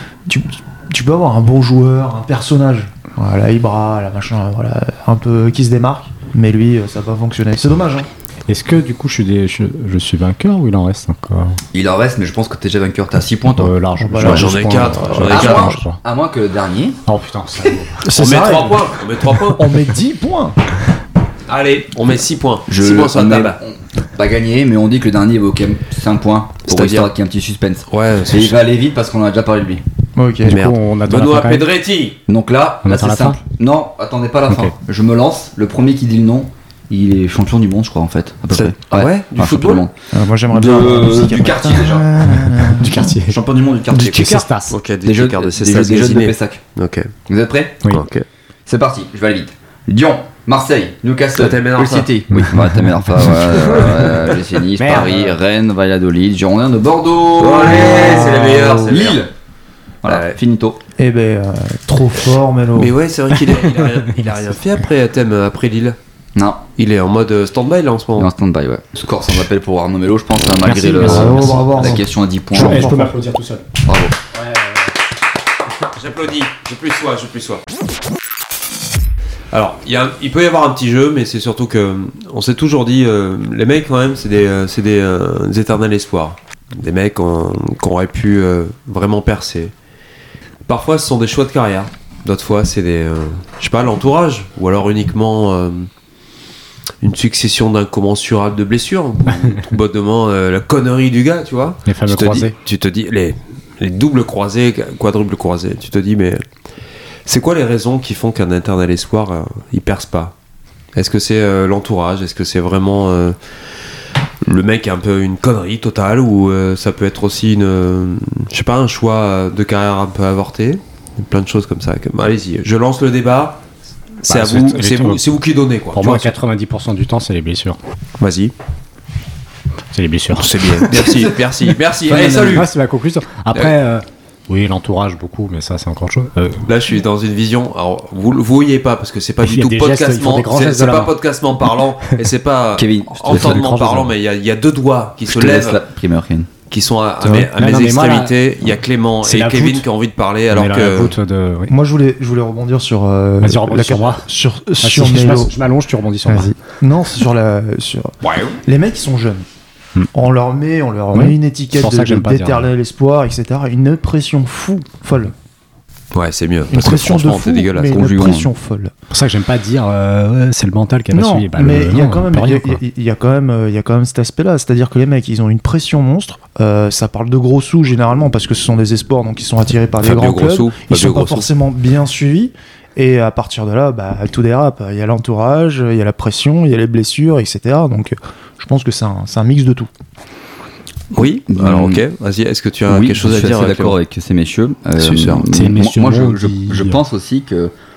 tu, tu peux avoir un bon joueur, un personnage, voilà, Ibra, la machin, voilà, un peu qui se démarque, mais lui, euh, ça va pas fonctionner. C'est dommage, hein. Est-ce que du coup, je suis, des- je, je suis vainqueur ou il en reste encore il en reste, mais je pense que t'es déjà vainqueur. T'as 6 points, toi. euh, Large. Oh, bah, J'ai là, douze j'en ai points, quatre, euh, j'en j'ai ai douze à, quatre, points, moins, je crois. à moins que le dernier. Oh putain, ça. On met ça, 3 et- points. On met 3 points. On met 10 points Allez, on met 6 points. 6 on points sur la est- table. on- Pas gagné, mais on dit que le dernier vaut quand même 5 points. Pour C'est-à-dire histoire qu'il y ait un petit suspense. Ouais, Et il va aller vite parce qu'on a déjà parlé de lui. Ok. Du Merde. coup, on attend la Benoît fin quand même. Pedretti. Donc là, On là attend c'est la simple. Non, attendez pas la Ok. fin. Je me lance. Le premier qui dit le nom, il est champion du monde, je crois, en fait. À peu C'est- près. Ah ouais, du champion football du, monde. Euh, moi j'aimerais De- bien. avoir la musique du après. quartier, déjà. Du quartier. Champion du monde du quartier. Du Cestas. Ok, Des jeux quarts des ces jeux- stades des jeux de gazinés. Pessac. Ok. Vous êtes prêts Oui. Ok. C'est parti, je vais aller vite. Lyon, Marseille, Newcastle, Ah, t'aimes bien Hull enfin. City. Oui, bah, t'aimes bien enfin, ouais, ouais, ouais, Lucé, Nice, Merde. Paris, Rennes, Valladolid, Girondin de Bordeaux. Allez, c'est la meilleure, c'est la meilleure. Lille. Voilà, Ouais. finito. Eh ben, euh, trop fort, Melo. Mais ouais, c'est vrai qu'il a, il a rien, il a rien fait après Athènes, après Lille. Non, Il est en mode euh, stand-by là en ce il est en moment. stand-by, ouais. Score sans appel pour Arnaud Melo, je pense, hein, Merci, malgré le- merci, merci. Bravo, bravo. la question à 10 points. Je- Eh, Je peux m'applaudir tout seul. Bravo. J'applaudis, je plus sois, je plus sois. Alors, il, y a- il peut y avoir un petit jeu, mais c'est surtout que euh, on s'est toujours dit, euh, les mecs quand même, c'est des, euh, c'est des, euh, des éternels espoirs, des mecs qu'on qu'on aurait pu euh, vraiment percer. Parfois, ce sont des choix de carrière. D'autres fois, c'est des, euh, je sais pas, l'entourage, ou alors uniquement euh, une succession d'incommensurables de blessures, ou bêtement euh, la connerie du gars, tu vois Les fameux tu te croisés. Dis, tu te dis, les, les doubles croisés, quadruples croisés, tu te dis, mais c'est quoi les raisons qui font qu'un éternel espoir, euh, il perce pas Est-ce que c'est euh, l'entourage Est-ce que c'est vraiment euh, le mec un peu une connerie totale Ou euh, ça peut être aussi une, euh, je sais pas, un choix euh, de carrière un peu avorté Plein de choses comme ça. Comme- Allez-y, je lance le débat. C'est Bah, à c'est- vous, c'est- c'est vous, c'est vous qui donnez quoi. Pour Tu moi, vois, 90% du temps, c'est les blessures. Vas-y. C'est les blessures. C'est bien. Merci, merci, merci. Allez, salut. Moi, c'est ma conclusion. Après, euh, oui, l'entourage, beaucoup, mais ça, c'est encore autre chose. Euh, Là, je suis dans une vision. Alors, vous le voyez pas parce que c'est pas Il y du a tout des gestes, ils font podcastement. des grands C'est gestes de c'est la pas main. podcastement parlant et c'est pas Kevin, je te laisse faire des grands entendement gestes de la parlant, main. mais il y, a- il y a deux doigts qui Je se te laisse la lèvent, primeur, Ken. qui sont à, à C'est mes, vrai. à Non, mes non, mais moi, là- extrémités. Il y a Clément C'est et la Kevin voûte. qui ont envie de parler on alors est dans la que. voûte de. oui. Moi je voulais, je voulais rebondir sur. euh, Vas-y, rebondis la- sur moi. Sur, Ah, sur si, je Melo. m'as- je m'allonge, tu rebondis sur moi. Vas-y. Non, c'est sur la. Sur... Les mecs, ils sont jeunes. Hmm. On leur met, on leur Oui. met une C'est étiquette pour ça de- que j'aime de- pas dire. d'éternel espoir, etc. Une pression fou, folle. Ouais, c'est Une mieux. Parce que pression de franchement, fou, c'est dégueulasse. mais une conjuguant. pression folle. C'est pour ça que j'aime pas dire euh, ouais, c'est le mental qui a pas non, suivi. Bah, le- mais il y a non, quand on même, peut il y rien, a- quoi. il y, a quand même, euh, il y a quand même cet aspect-là. C'est-à-dire que les mecs, ils ont une pression monstre. Euh, ça parle de gros sous généralement parce que ce sont des espoirs, donc ils sont attirés par les Fabio grands clubs. Grosso, ils sont Fabio pas Grosso. forcément bien suivis. Et à partir de là, bah, tout dérape. Il y a l'entourage, il y a la pression, il y a les blessures, etc. Donc, euh, je pense que c'est un, c'est un mix de tout. Oui, alors Hum. ok, vas-y, est-ce que tu as oui, quelque chose je à suis dire assez avec d'accord le- avec ces messieurs. C'est sûr. C'est les moi- messieurs Euh, moi, mots je, je- qui- je pense aussi que